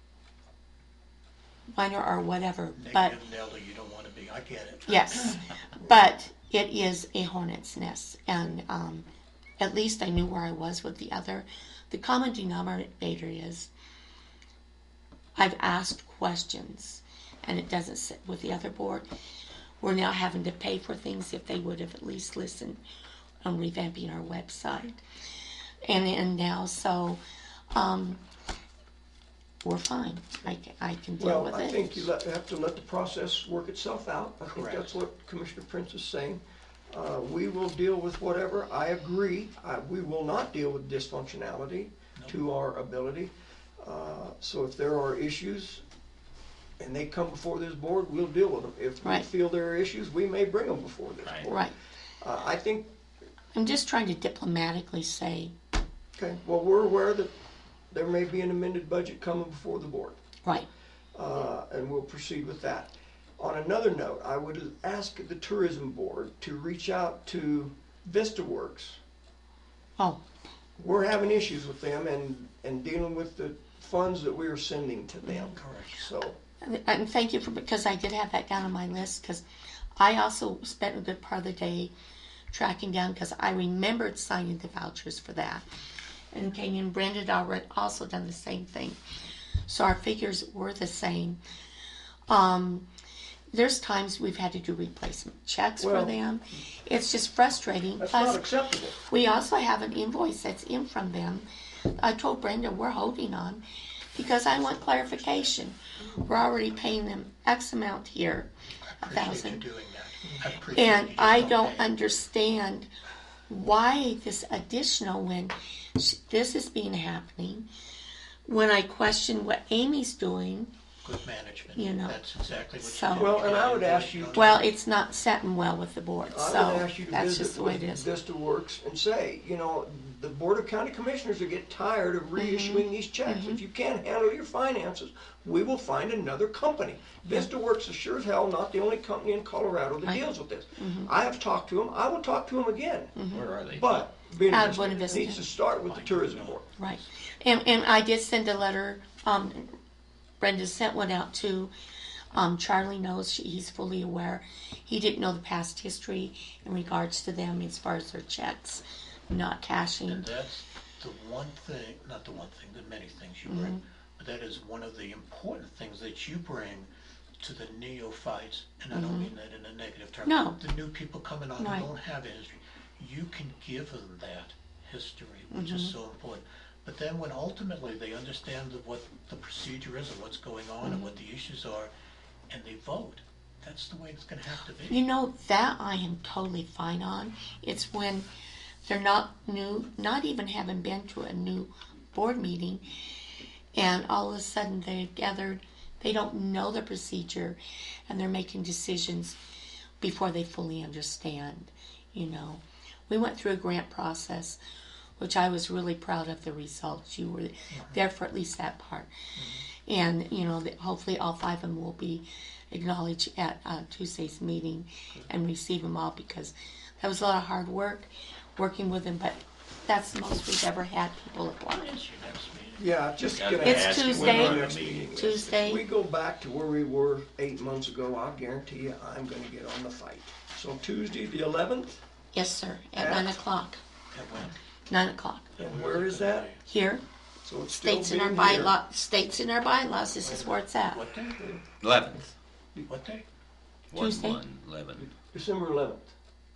minor or whatever, but Negative Nelda, you don't want to be, I get it. yes, but it is a hornet's nest, and um, at least I knew where I was with the other. The common denominator is I've asked questions, and it doesn't sit with the other board. We're now having to pay for things if they would have at least listened on revamping our website. And, and now, so um, we're fine. I, ca- I can deal Well, with I it. think you let- have to let the process work itself out. I think Correct. that's what Commissioner Prince is saying. Uh, We will deal with whatever, I agree, I- we will not deal with dysfunctionality to our ability. Uh, So if there are issues and they come before this board, we'll deal with them. If we Right. feel there are issues, we may bring them before this Right. board. right. Uh, I think, I'm just trying to diplomatically say, okay, well, we're aware that there may be an amended budget coming before the board. right, uh, and we'll proceed with that. On another note, I would ask the tourism board to reach out to Vista Works. oh, We're having issues with them and, and dealing with the funds that we are sending to them. Correct. So, and- and thank you for, because I did have that down on my list, because I also spent a good part of the day tracking down, because I remembered signing the vouchers for that. And Kane and Brenda had already also done the same thing. So our figures were the same. Um, there's times we've had to do replacement checks for Well- them. It's just frustrating. that's Plus, not acceptable. We also have an invoice that's in from them. I told Brenda we're holding on because I want clarification. We're already paying them X amount here, a Appreciate you thousand. doing that. I appreciate And you I just don't pay. understand why this additional when sh- this is being happening. When I question what Amy's doing, Good management. you know, That's exactly what so- you do. Well, and I would You're ask you- doing it. well, it's not setting well with the board, I would so ask you to that's just visit the way it with is. Vista Works and say, you know, the Board of County Commissioners are getting tired of Mm-hmm. reissuing these checks. If you can't handle your finances, we will find another company. Vista Works is sure as hell not the only company in Colorado that Right. Mm-hmm. deals with this. I have talked to them, I will talk to them again. Where are they? But Buena Out of Buena Vista. Vista needs to start with the tourism board. Right, and, and I did send a letter, um, Brenda sent one out to, um, Charlie knows, she- he's fully aware. He didn't know the past history in regards to them as far as their checks, not And cashing. that's the one thing, not the one thing, the many things you bring, Mm-hmm. but that is one of the important things that you bring to the neophytes, and I don't mean that in a negative term. Mm-hmm. No. The new people coming on Right. who don't have a history, you can give them that history, which is Mm-hmm. so important. But then when ultimately they understand the- what the procedure is and what's going on Mm-hmm. and what the issues are, and they vote, that's the way it's gonna have to be. You know, that I am totally fine on. It's when they're not new, not even having been to a new board meeting, and all of a sudden they've gathered, they don't know the procedure, and they're making decisions before they fully understand, you know. We went through a grant process, which I was really proud of the results. You were there for at least that part. Mm-hmm. And, you know, that hopefully all five of them will be acknowledged at uh, Tuesday's meeting and receive them all because that was a lot of hard work working with them, but that's the most we've ever had people apply. It's your next meeting. Yeah, just gonna It's ask you when Tuesday. our next meeting is. Tuesday. If we go back to where we were eight months ago, I guarantee you, I'm gonna get on the fight. So Tuesday, the eleventh, Yes, sir, at Yeah. nine o'clock, And when- nine o'clock. and where is that? Here, So it's still states in our being here. bylaw, states in our bylaws, this is where it's at. What day? Eleventh. What day? One, Tuesday. one, eleven. December eleventh,